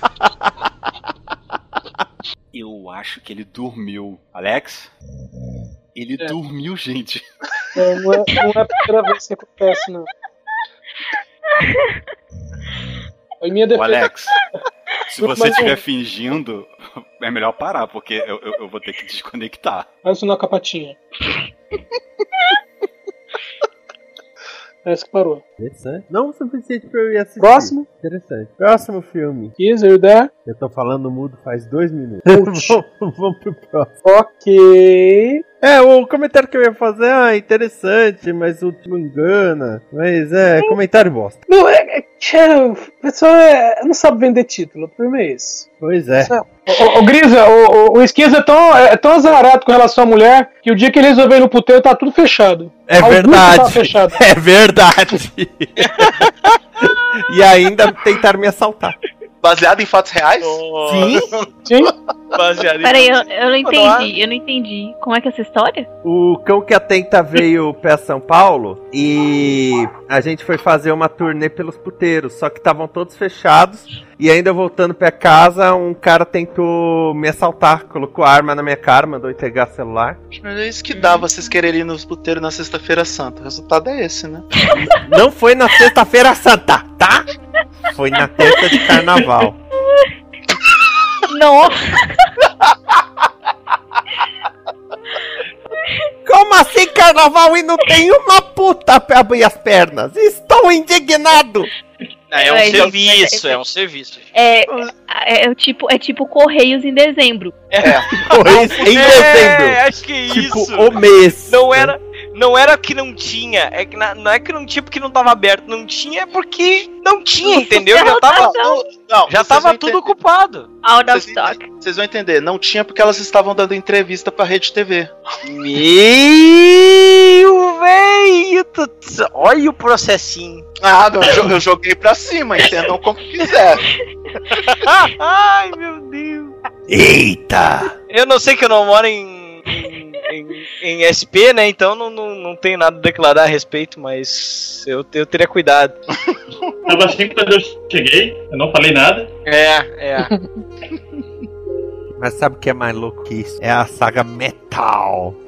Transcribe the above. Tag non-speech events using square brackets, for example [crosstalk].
Eu acho que ele dormiu. Alex? Ele É. [laughs] dormiu, gente. Não, não é, não é a primeira vez que acontece, não. Em minha O defesa, Alex, se Mas você eu- estiver fingindo, é melhor parar, porque eu, eu- eu vou ter que desconectar. mas não é capatinha. Parece É que parou. Interessante. Não o suficiente pra eu ir assistir. Próximo. Interessante. Próximo filme. Is there there? Eu tô falando mudo faz dois [laughs] minutos. Ouch. vamos, vamos pro próximo. Ok. É, o comentário que eu ia fazer, ah, interessante, mas o time engana. Mas é, Hum. comentário bosta. Não, é, é, cara, o pessoal é, não sabe vender título, o problema é esse. Pois é. Ô, ô, Grisa, o, o, o Esquiza é tão, é tão azarado com relação à mulher que o dia que ele resolveu ir no puteiro tá tudo fechado. É Augusto Tá verdade. fechado. [laughs] É [laughs] verdade. e ainda tentaram me assaltar. Baseado em fatos reais? Sim. Sim? Baseado Peraí, eu, eu não Manoá. entendi, eu não entendi. Como é que é essa história? O Cão que Atenta veio pra São Paulo e a gente foi fazer uma turnê pelos puteiros, só que estavam todos fechados. E ainda voltando pra casa, um cara tentou me assaltar, colocou arma na minha cara, mandou entregar celular. Mas é isso que dá vocês quererem ir nos puteiros na sexta-feira santa. O resultado é esse, né? Não foi na sexta-feira santa, tá? Foi na terça de carnaval. Nossa, Como assim carnaval e não tem uma puta pra abrir as pernas? Estou indignado! é um Mas- serviço, é um serviço. é, é, é tipo, é tipo Correios em dezembro. É. Foi em tá dezembro. É, acho que é Tipo, isso. o mês. Não era, não era que não tinha. É que na- não é que não tinha porque não tava aberto. Não tinha é porque não tinha, Nossa, entendeu? ferrou, Já tava, não. Não, já vocês tava vão tudo entender- ocupado. Out of Vocês, stock. vocês vão entender, não tinha porque elas estavam dando entrevista pra Rede TV. Meu velho! tu- Olha o processinho. Ah, não, eu, jo- eu joguei pra cima, entendam como quiser. [laughs] Ai, meu Deus. Eita! Eu não sei que eu não moro em, em em, em SP, né? Então não, não, não tem nada a declarar a respeito, mas eu, eu teria cuidado. Tava assim quando [laughs] eu cheguei, eu não falei nada. É, é. Mas sabe o que é mais louco que isso? É a saga Metal.